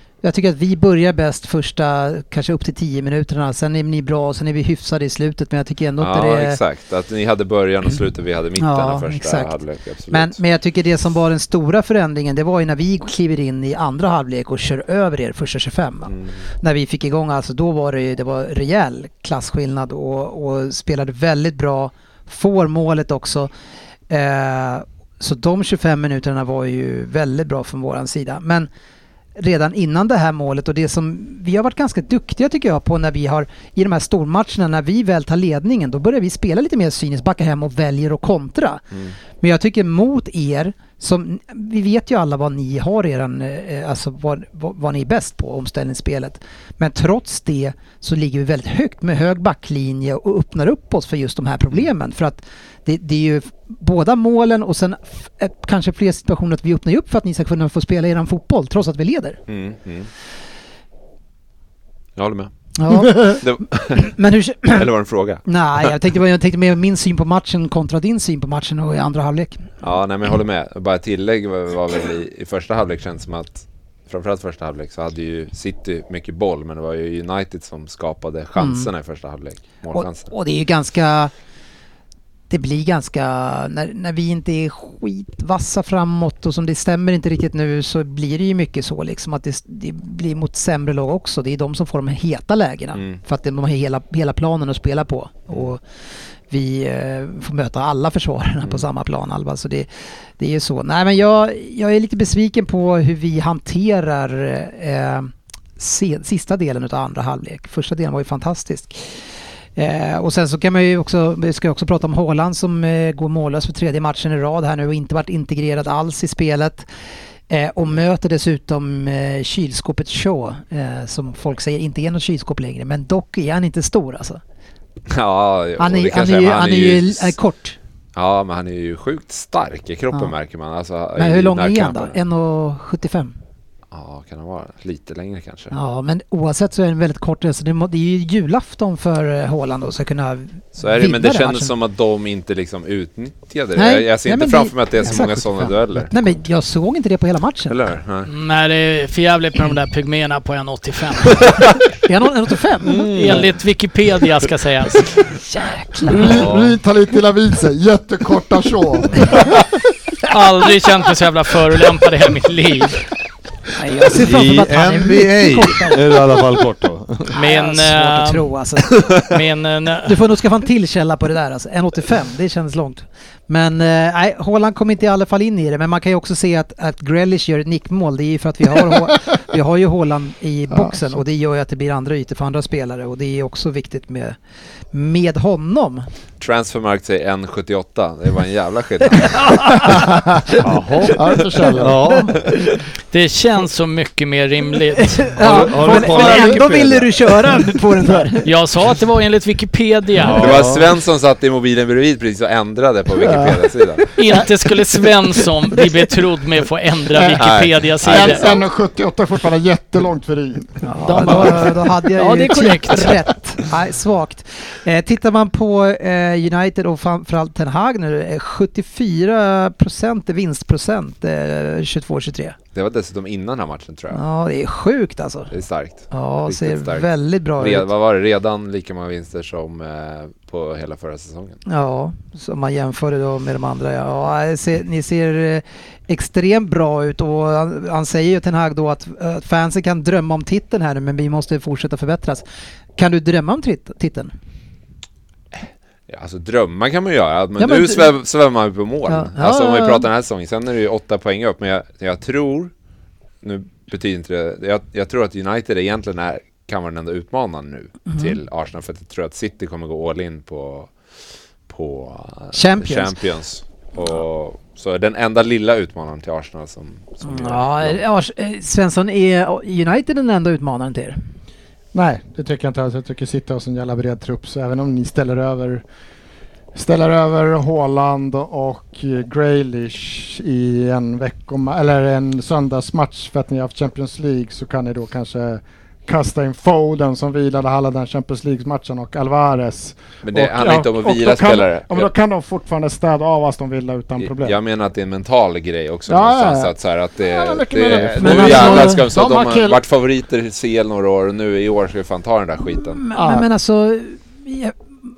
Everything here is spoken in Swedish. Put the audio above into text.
jag tycker att vi börjar bäst första, kanske upp till 10 minuterna. Sen är ni bra, sen är vi hyfsade i slutet. Men jag tycker ändå inte Ja, det är... exakt. Att ni hade början och slutet, vi hade mitten Ja, och första exakt. halvlek. Absolut. Men, men jag tycker det som var den stora förändringen, det var ju när vi kliver in i andra halvlek och kör över er första 25. va? Mm. När vi fick igång, alltså då var det ju, det var rejäl klassskillnad och, och spelade väldigt bra, får målet också. Eh, så de 25 minuterna var ju väldigt bra från våran sida. Men redan innan det här målet och det som vi har varit ganska duktiga tycker jag på när vi har i de här stormatcherna när vi väl tar ledningen då börjar vi spela lite mer cyniskt, backa hem och väljer att kontra. Men jag tycker mot er, som, vi vet ju alla vad ni har eran, eh, alltså vad, vad, vad ni är bäst på, omställningsspelet. Men trots det så ligger vi väldigt högt med hög backlinje och öppnar upp oss för just de här problemen. För att det, det är ju f- båda målen och sen f- eh, kanske fler situationer att vi öppnar ju upp för att ni ska kunna få spela eran fotboll trots att vi leder. Mm, mm. Jag håller med. Ja, Det, men hur, eller var det en fråga? nej, jag tänkte, bara- jag tänkte mer min syn på matchen kontra din syn på matchen och i andra halvlek. Ja, nej men jag håller med. Bara ett tillägg var, var väl i, i första halvlek känns som att Framförallt första halvlek så hade ju City mycket boll men det var ju United som skapade chanserna i första halvlek. Mm. Och, Målchanserna. och det är ju ganska... Det blir ganska... När, när vi inte är skitvassa framåt och som det stämmer inte riktigt nu så blir det ju mycket så liksom att det, det blir mot sämre lag också. Det är de som får de heta lägena. Mm. För att de har hela, hela planen att spela på. Och vi eh, får möta alla försvararna på samma plan Alva. Så det, det är ju så. Nej men jag, jag är lite besviken på hur vi hanterar eh, se, sista delen av andra halvlek. Första delen var ju fantastisk. Eh, och sen så kan man ju också, vi ska ju också prata om Haaland som eh, går mållös för tredje matchen i rad här nu och inte varit integrerad alls i spelet. Eh, och möter dessutom eh, kylskåpet Shaw, eh, som folk säger inte är något kylskåp längre, men dock är han inte stor alltså. Ja, jo, Han är, han det kanske är, ju, men han är ju är kort. Ja, men han är ju sjukt stark i kroppen Ja. märker man. Alltså, Men i hur lång är han då? närkamperna. 1,75? Ja, kan han vara lite längre kanske. Ja, men oavsett så är den väldigt kort. Så det, må, det är ju julafton för eh, Haaland och ska kunna... Så är det, men det vidare kändes matchen. som att de inte liksom utnyttjade det. alltså. Nej, jag, jag ser nej, inte men framför det- mig att det är så exakt. många sådana dueller. Nej, men jag såg inte det på hela matchen. Eller hur? Nej. Nej, det är för jävligt med de där pygméerna på 1,85. Är han 1,85? Mm. Enligt Wikipedia ska sägas. Jäklar. Ja. Ryd tar lite illa vid sig, jättekorta så. Aldrig känt mig så jävla förolämpad i hela mitt liv. Nej, jag ser framför I mig att han är mycket NBA kortare. är det i alla fall kort då. Nej, jag har Min... svårt att eh, tro alltså. min eh, nä- Du får nog skaffa en till källa på det där alltså. 1,85, det känns långt. Men eh, nej, Haaland kom inte i alla fall in i det. Men man kan ju också se att, att Grealish gör ett nickmål. Det är ju för att vi har, Ha- vi har ju Haaland i Ja, boxen så. och det gör ju att det blir andra ytor för andra spelare. Och det är också viktigt med, med honom. Transfermarkt säger 1,78. Det var en jävla skillnad. Ja, det är för sällan. Ja, det känns så mycket mer rimligt. Har du- har du men, kollat men ändå Wikipedia? ville du köra på den där. Jag sa att det var enligt Wikipedia. Det var Sven som satt i mobilen bredvid precis och ändrade på Wikipedia-sidan. Inte skulle Svensson bli betrodd med att få ändra Nej. Nej, Wikipedia-sidor. det- 1,78 är fortfarande jättelångt för Ryd. Ja, då, då hade jag Ja, ju typ det är korrekt. rätt. Nej, svagt. Eh, tittar man på eh, United och framförallt Ten Hag nu, eh, 74 procent vinstprocent eh, 22-23. Det var dessutom innan den här matchen tror jag. Ja, det är sjukt alltså. Det är starkt. Ja, Riktigt ser starkt. väldigt bra Red, ut. vad var det? Redan lika många vinster som eh, på hela förra säsongen. Ja, som man jämför det då med de andra. Ja, Ja, jag ser, ni ser eh, extremt bra ut och han, han säger ju Ten Hag då att eh, fansen kan drömma om titeln här nu men vi måste fortsätta förbättras. Kan du drömma om trit- titeln? Ja, alltså drömmar kan man ju göra, men, Ja, men nu du- sväv, svävar man ju på moln. Ja. Alltså om vi Ja, ja, pratar den här säsongen, sen är det ju åtta poäng upp, men jag, jag tror, nu betyder inte det, jag, jag tror att United egentligen är, kan vara den enda utmanaren nu Mhm. till Arsenal, för att jag tror att City kommer gå all in på, på eh, Champions. Champions. Och, så den enda lilla utmanaren till Arsenal som... som Ja, ja, eh, Svensson, är United den enda utmanaren till er? Nej, det tycker jag inte alls. Jag tycker City har sån jävla bred trupp så även om ni ställer över Ställer över Haaland och eh, Grealish i en veckoma, eller en söndagsmatch för att ni har haft Champions League så kan ni då kanske kasta in Foden som vilade alla den Champions League-matchen och Alvarez. Men det och, handlar ja, inte om och att vila då kan, spelare. Ja, men då kan de fortfarande städa av Aston Villa utan problem. Jag menar att det är en mental grej också Ja, någonstans. ja, ja. Att så här, att det, Ja, det, mycket möjligt. nu Men alltså, jävlar ska de så de att de har har kill- varit favoriter i CL några år och nu i år ska vi fan ta den där skiten. Men, Ja. men, men alltså, jag-